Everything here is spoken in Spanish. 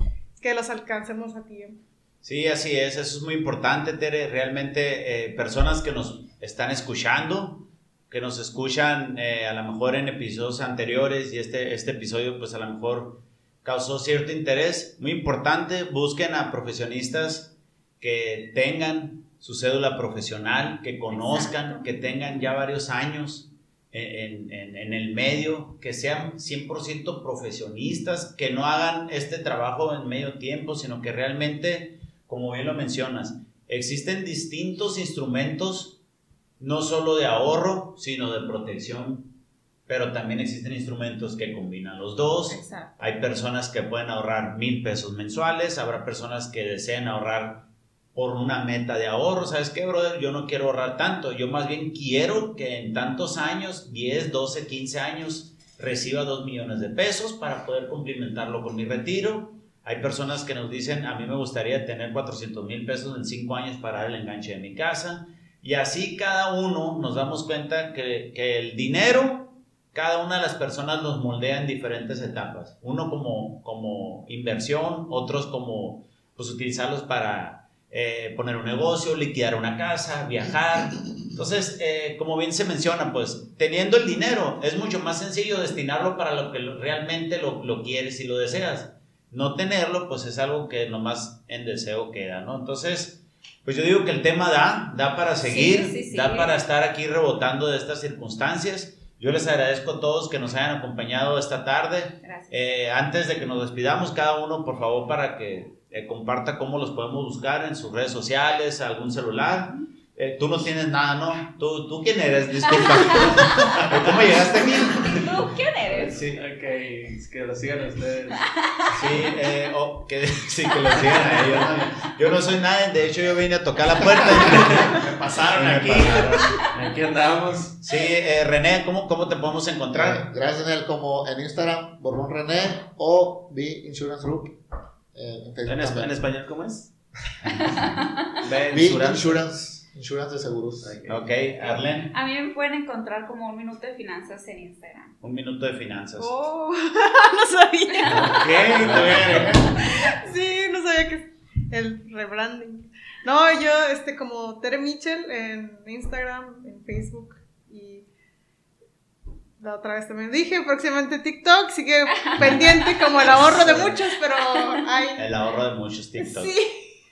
que los alcancemos a tiempo. Sí, así es, eso es muy importante, Tere. Realmente, eh, personas que nos están escuchando, que nos escuchan eh, a lo mejor en episodios anteriores y este, este episodio, pues a lo mejor causó cierto interés. Muy importante, busquen a profesionistas que tengan su cédula profesional, que conozcan, Exacto. que tengan ya varios años en, en- en el medio, que sean 100% profesionistas, que no hagan este trabajo en medio tiempo, sino que realmente, como bien lo mencionas, existen distintos instrumentos, no solo de ahorro, sino de protección, pero también existen instrumentos que combinan los dos. Exacto. Hay personas que pueden ahorrar mil pesos mensuales, habrá personas que deseen ahorrar por una meta de ahorro. ¿Sabes qué, brother? Yo no quiero ahorrar tanto. Yo más bien quiero que en tantos años, 10, 12, 15 años, reciba 2 millones de pesos para poder complementarlo con mi retiro. Hay personas que nos dicen, a mí me gustaría tener 400 mil pesos en 5 años para el enganche de mi casa. Y así cada uno nos damos cuenta que, el dinero cada una de las personas los moldea en diferentes etapas. Uno como, como inversión, otros como pues, utilizarlos para eh, poner un negocio, liquidar una casa, viajar. Entonces, eh, como bien se menciona, pues teniendo el dinero es mucho más sencillo destinarlo para lo que realmente lo quieres y lo deseas. No tenerlo, pues es algo que nomás en deseo queda, ¿no? Entonces, pues yo digo que el tema da, da para seguir, Sí, sí, sí. da para estar aquí rebotando de estas circunstancias. Yo les agradezco a todos que nos hayan acompañado esta tarde. Eh, antes de que nos despidamos, cada uno, por favor, para que eh, comparta cómo los podemos buscar en sus redes sociales, algún celular. Eh, tú no tienes nada, ¿no? ¿Tú, tú quién eres? Disculpa. ¿Cómo llegaste aquí? ¿Tú quién eres? Sí, Ok, que lo sigan ustedes. sí, eh, oh, que, sí, que lo sigan a ellos. ¿no? Yo no soy nadie, de hecho yo vine a tocar la puerta y me pasaron Me aquí. pasaron. Aquí andamos. Sí, eh, René, ¿cómo, ¿cómo te podemos Eh, encontrar? gracias, Daniel, como en Instagram, Borbón René o B Insurance Group. eh, en Facebook ¿En, es- también. en español cómo es? B Insurance. Insurance, de seguros. Ok, Arlen, A mí me pueden encontrar como un minuto de finanzas en Instagram. un minuto de finanzas. Oh, no sabía. Ok. Sí, no sabía que el rebranding. No, yo, este, como Tere Mitchell en Instagram, en Facebook y la otra vez también dije, próximamente TikTok, sigue pendiente como el ahorro de muchos, pero hay. El ahorro de muchos TikTok. Sí.